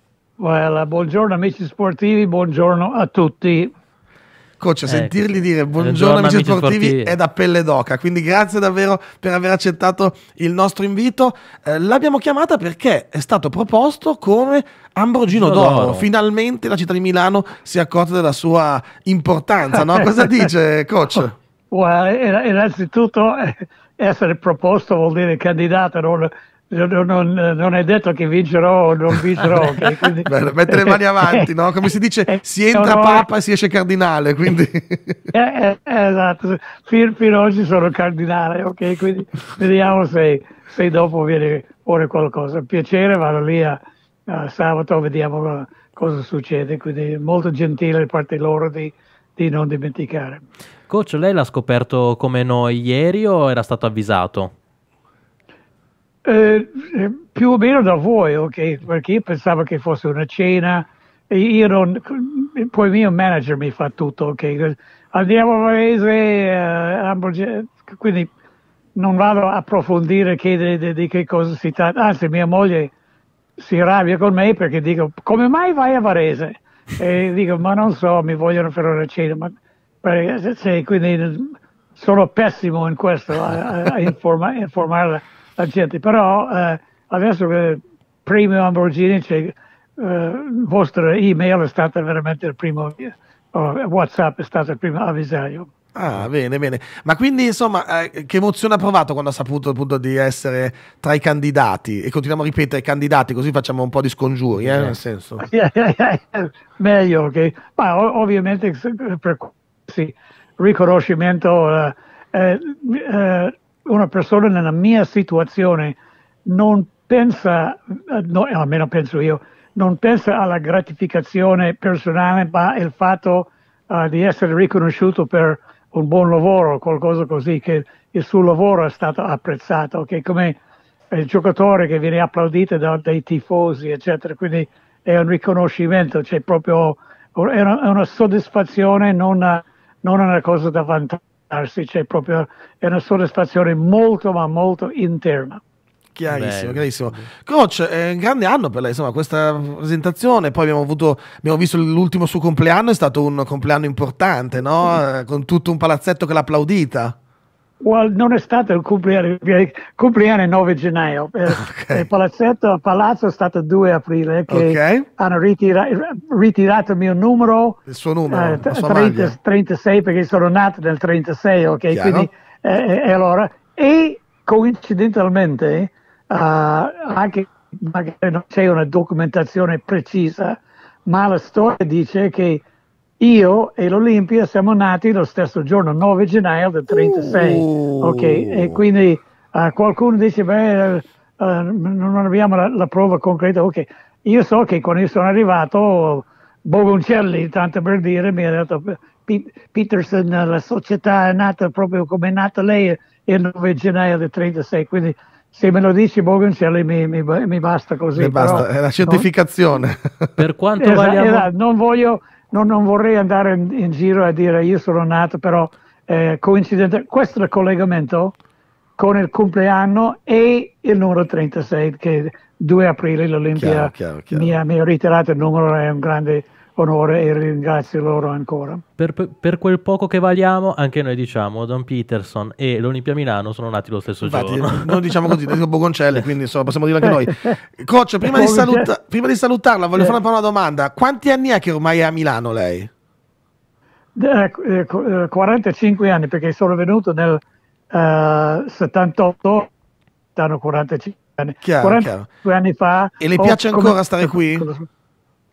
Well, buongiorno amici sportivi, buongiorno a tutti. Coach, Ecco. sentirgli dire buongiorno amici, amici sportivi, sportivi. è da pelle d'oca, quindi grazie davvero per aver accettato il nostro invito. Eh, l'abbiamo chiamata perché è stato proposto come Ambrogino Gino d'oro. d'oro. Finalmente la città di Milano si è accorta della sua importanza, no? Cosa dice coach? Well, in- innanzitutto eh, essere proposto vuol dire candidato, non, non- non- è detto che vincerò o non vincerò. ok? Quindi- Bello, mettere le mani avanti, no? Come si dice, Eh, si entra no, papa e si esce cardinale, quindi... eh, eh, esatto, fino, fino ad oggi sono cardinale, ok? Quindi vediamo se, se dopo viene fuori qualcosa. Piacere, vado lì a, a sabato, vediamo eh, cosa succede. Quindi molto gentile da parte loro di, di non dimenticare. Coach, lei l'ha scoperto come noi ieri o era stato avvisato? Eh, eh, più o meno da voi, ok? Perché io pensavo che fosse una cena e io non, poi il mio manager mi fa tutto, ok? Andiamo a Varese, eh, quindi non vado a approfondire che, di, di- che cosa si tratta, anzi mia moglie si arrabbia con me perché dico come mai vai a Varese? E dico ma non so, mi vogliono fare una cena, ma perché- sì, quindi sono pessimo in questo a, a- informa- informare la, gente, però eh, adesso che primo Ambrogini c'è, eh, il vostro email è stata veramente il primo, o Whatsapp è stato il primo avvisario. Ah, bene, bene. Ma quindi, insomma, eh, che emozione ha provato quando ha saputo appunto di essere tra i candidati? E continuiamo a ripetere candidati, così facciamo un po' di scongiuri, eh, nel senso. Meglio, ok? Ma ovviamente per sì, riconoscimento, eh, eh, eh, una persona nella mia situazione non pensa, eh, no, almeno penso io, non pensa alla gratificazione personale, ma il fatto eh, di essere riconosciuto per un buon lavoro, qualcosa così, che il suo lavoro è stato apprezzato, ok? Come il giocatore che viene applaudito da- dai tifosi, eccetera. Quindi è un riconoscimento, c'è proprio è una, è una soddisfazione, non, non una cosa da vantarsi, c'è proprio è una soddisfazione molto, ma molto interna. Chiarissimo, Bello. chiarissimo. Coach, è un grande anno per lei, insomma, questa presentazione. Poi abbiamo avuto, abbiamo visto l'ultimo suo compleanno, è stato un compleanno importante, no? Con tutto un palazzetto che l'ha applaudita. Well, non è stato il compleanno, il compleanno è 9 gennaio, Eh, Ok. il palazzetto, il palazzo è stato 2 aprile che Ok. hanno ritira- ritirato il mio numero Il suo numero, Eh, la sua 30 maglia. 36 perché sono nato nel 36, ok? Chiaro. Quindi, eh, e allora, e coincidentalmente, eh, anche magari non c'è una documentazione precisa, ma la storia dice che io e l'Olimpia siamo nati lo stesso giorno, 9 gennaio del 36, Uh. ok? E quindi eh, qualcuno dice, beh, eh, eh, non abbiamo la, la prova concreta, ok? Io so che quando io sono arrivato, Bogoncelli, tanto per dire, mi ha detto, "Pe- Peterson, la società è nata proprio come è nata lei il 9 gennaio del 36, quindi se me lo dici Bogoncelli mi, mi, mi basta così. E basta, però- è la certificazione. Per quanto Esatto, valiamo... esatto, non voglio, non, non vorrei andare in, in giro a dire io sono nato, però eh, coincidente, questo è il collegamento con il compleanno e il numero 36, che 2 aprile l'Olimpia Chiaro, chiaro, chiaro. Mi, ha, mi ha ritirato il numero, è un grande onore e ringrazio loro ancora. Per, per quel poco che valiamo, anche noi diciamo, Don Peterson e l'Olimpia Milano sono nati lo stesso Infatti, giorno. non diciamo così, dico Bogoncelli, quindi insomma, possiamo dire anche noi. Coach, prima di, saluta- prima di salutarla, voglio fare un po' una domanda. Quanti anni è che ormai è a Milano lei? Eh, eh, qu- eh, 45 anni perché sono venuto nel eh, 78, hanno 45 anni. Chiaro, 45 anni fa. E le piace come- ancora stare qui?